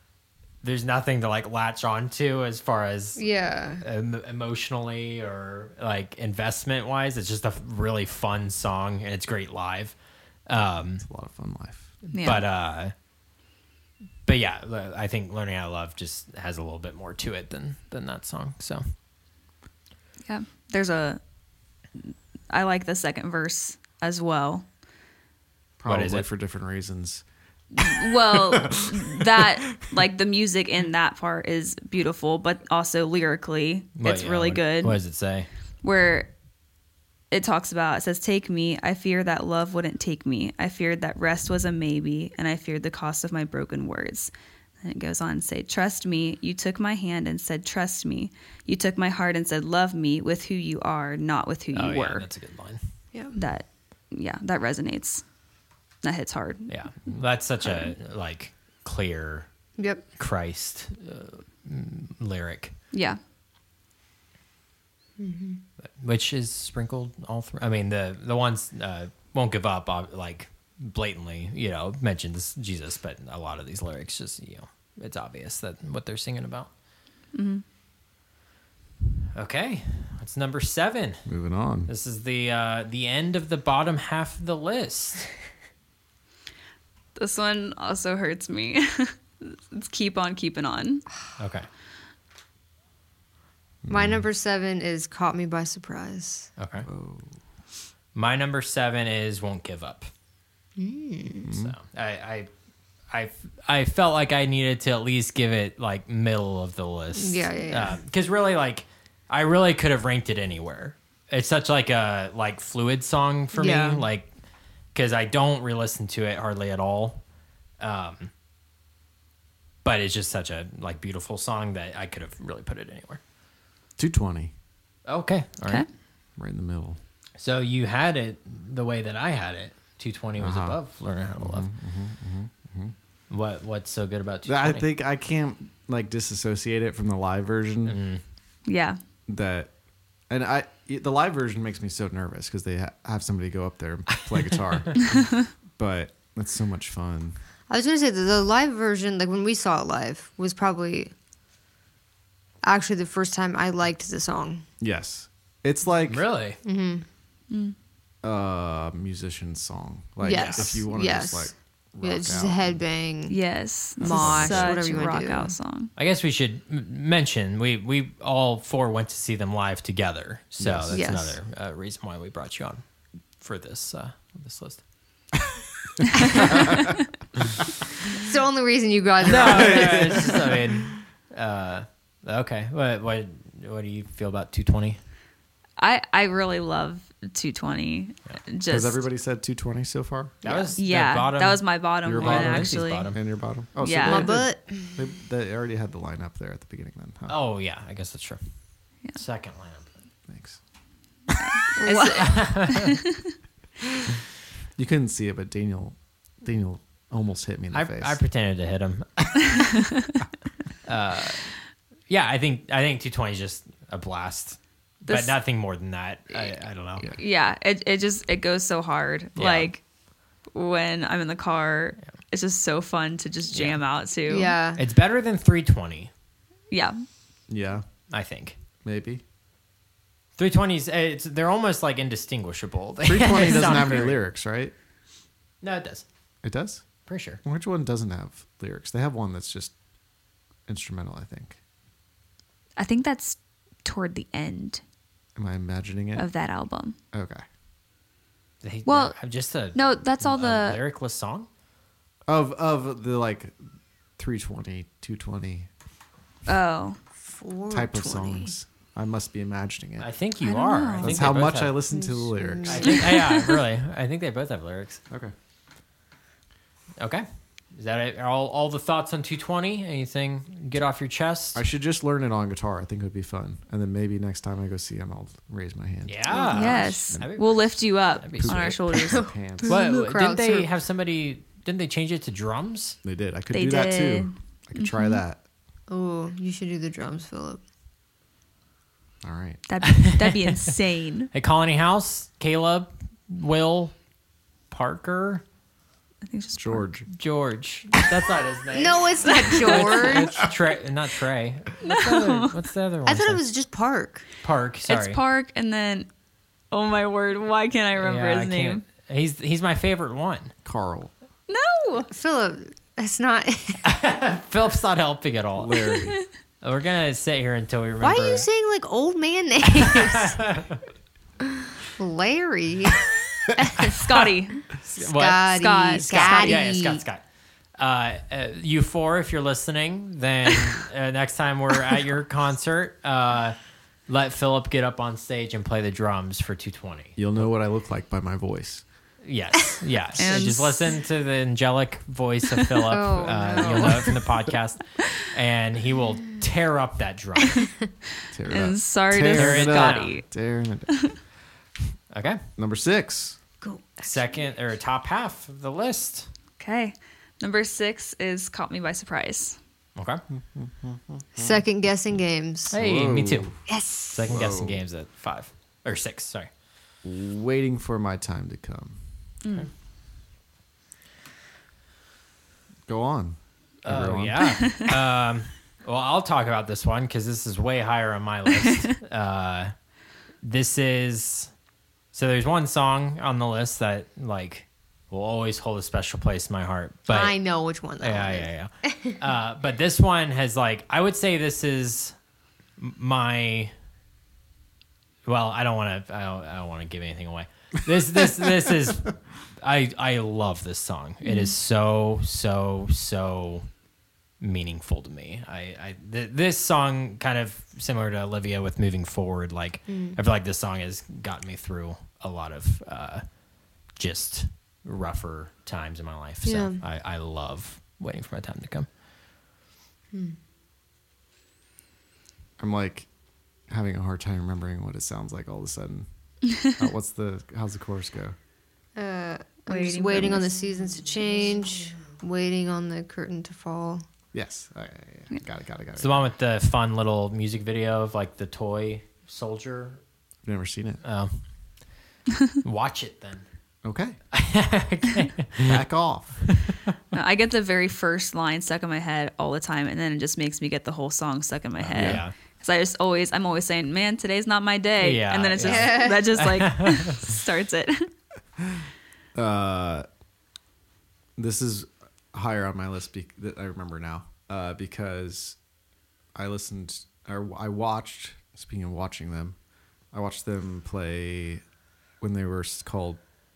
there's nothing to like latch onto as far as Yeah. em- emotionally or like investment wise. It's just a f- really fun song and it's great live. Um, It's a lot of fun life. Yeah. but uh, but yeah, le- I think learning how to love just has a little bit more to it than than that song. So Yeah. There's a I like the second verse as well. What Probably is it? for different reasons. Well, that like the music in that part is beautiful, but also lyrically but it's yeah, really what- good. What does it say? Where it talks about it says take me, I fear that love wouldn't take me. I feared that rest was a maybe and I feared the cost of my broken words. And it goes on to say, Trust me, you took my hand and said, Trust me. You took my heart and said, Love me with who you are, not with who you oh yeah, were. that's a good line. Yeah. that yeah that resonates that hits hard Yeah, that's such a like clear Yep. Christ uh, m- lyric, yeah which is sprinkled all through. I mean, the the ones uh, won't give up, ob- like blatantly, you know, mentions Jesus, but a lot of these lyrics just you know, it's obvious that what they're singing about. Okay, that's number seven. Moving on. This is the uh, the end of the bottom half of the list. this one also hurts me it's keep on keeping on Okay, Hmm. My number seven is Caught Me by Surprise. okay. My number seven is won't give up. Mm. So I, I, I, I felt like I needed to at least give it like middle of the list. Yeah, yeah, yeah. Because really, like, I really could have ranked it anywhere. It's such like a like fluid song for Yeah. me, like because I don't re-listen to it hardly at all. Um, but it's just such a like beautiful song that I could have really put it anywhere. Two twenty, Okay, all right. okay right in the middle. So you had it the way that I had it. 220 was Uh-huh. mm-hmm, above learning how to love. What what's so good about I 220? think I can't like disassociate it from the live version. Mm-hmm. yeah That, and I the live version makes me so nervous because they ha- have somebody go up there and play guitar, but that's so much fun. I was gonna say the, the live version, like when we saw it live, was probably actually the first time I liked the song. Yes, it's like really Mm-hmm. a musician song. Like Yes. if you want to Yes. just like Yeah, rock it's just out. a headbang. yes This is Mosh, such whatever you wanna rock do. out song I guess we should m- mention we we all four went to see them live together. So Yes. that's Yes. another uh, reason why we brought you on for this uh, this list. It's the only reason you guys. No, Are no, it's just, I mean uh, okay. What what what do you feel about 220? i i really love 220 Has just everybody said two twenty so far? That was the yeah bottom- that was my bottom Your one bottom, Lucy's actually bottom. And your bottom. Oh, Yeah. they My did- butt. They, they already had the line up there at the beginning, then. Huh? Oh yeah, I guess that's true. Second lineup. Thanks. It's- You couldn't see it, but Daniel, Daniel almost hit me in the I, face. I pretended to hit him. uh, yeah, I think I think 220 is just a blast, This- but nothing more than that. I, I don't know. Yeah. yeah it, it just it goes so hard Yeah. like when i'm in the car it's just so fun to just jam out to Yeah. It's better than 320, yeah yeah, I think. maybe. 320s, uh, it's they're almost like indistinguishable. They Three twenty doesn't sound have any very- lyrics, right? No, it does. It does. Pretty sure. Which one doesn't have lyrics? They have one that's just instrumental. I think. i think that's toward the end Am I imagining it? of that album. Okay. They Well, have just a No, that's all a the lyricless song. Of of the like, 320, 220 oh type of songs. I must be imagining it. I think you don't are. know. I think That's they how both much I have- listen to the lyrics. I think, yeah, really. I think they both have lyrics. Okay. Okay. Is that it? Are All, all the thoughts on 220? Anything get off your chest? I should just learn it on guitar. I think it would be fun. And then maybe next time I go see him, I'll raise my hand. yeah. yes, That'd be- we'll lift you up that'd on be our sweet. shoulders. My pants. What, Zulu didn't crowds they are- have somebody? Didn't they change it to drums? They did. I could They do that did. Mm-hmm. too. I could try that. Oh, you should do the drums, Philip. All right. that'd, be, that'd be insane. Hey, Colony House, Caleb, Will, Parker, I think it's just George. George. That's not his name. No, it's not George. It's Trey, not Trey. What's the other, what's the other one? I thought it was just Park. Park. Sorry. It's Park, and then oh my word, why can't I remember Yeah, I his name? can't- He's he's my favorite one. Carl. No, Philip, that's not. Philip's not helping at all. Larry. We're gonna sit here until we remember. Why are you saying like old man names? Larry, Scotty. What? Scotty, Scott, Scotty. Yeah, yeah, Scott, Scott. Uh, uh, you four, if you're listening, then uh, next time we're at your concert, uh, let Philip get up on stage and play the drums for 220. You'll know what I look like by my voice. Yes, yes. And- Just listen to the angelic voice of Philip. Oh, uh, no. You'll know it from the podcast, and he will tear up that drum. Tear it and up. sorry Tear to it up. Scotty. Tearing it up. Okay, Number six. go. second or top half of the list. Okay, number six is "Caught Me by Surprise." Okay. Second guessing games. Hey, me too. Yes. Second guessing Whoa. games at five or six. Sorry. Waiting for my time to come. Mm. Go on. Oh everyone. yeah. um, well, I'll talk about this one because this is way higher on my list. uh, this is so. There's one song on the list that like will always hold a special place in my heart. But I know which one that one is. yeah, yeah, yeah. uh, but this one has like I would say this is m- my. Well, I don't want to. I don't, I don't want to give anything away. This this this is. I I love this song. It is so so so meaningful to me. I, I th- this song kind of similar to Olivia with moving forward. Like I feel like this song has gotten me through a lot of uh, just rougher times in my life. Yeah. So I, I love waiting for my time to come. I'm like having a hard time remembering what it sounds like all of a sudden. Uh, what's the how's the chorus go? I'm Waiting just for waiting on the the seasons to change, waiting on the curtain to fall. Yes. Oh, I, I, I got it, got it, got It's it. the one with the fun little music video of like the toy soldier. I've never seen it. Oh. Watch it then. Okay. Back off. No, I get the very first line stuck in my head all the time, and then it just makes me get the whole song stuck in my Uh, head. yeah. Cause I just always, I'm always saying, "Man, today's not my day," Yeah, and then it's just yeah. that just like starts it. This is higher on my list be- that I remember now uh, because I listened or I watched. Speaking of watching them, I watched them play when they were s- called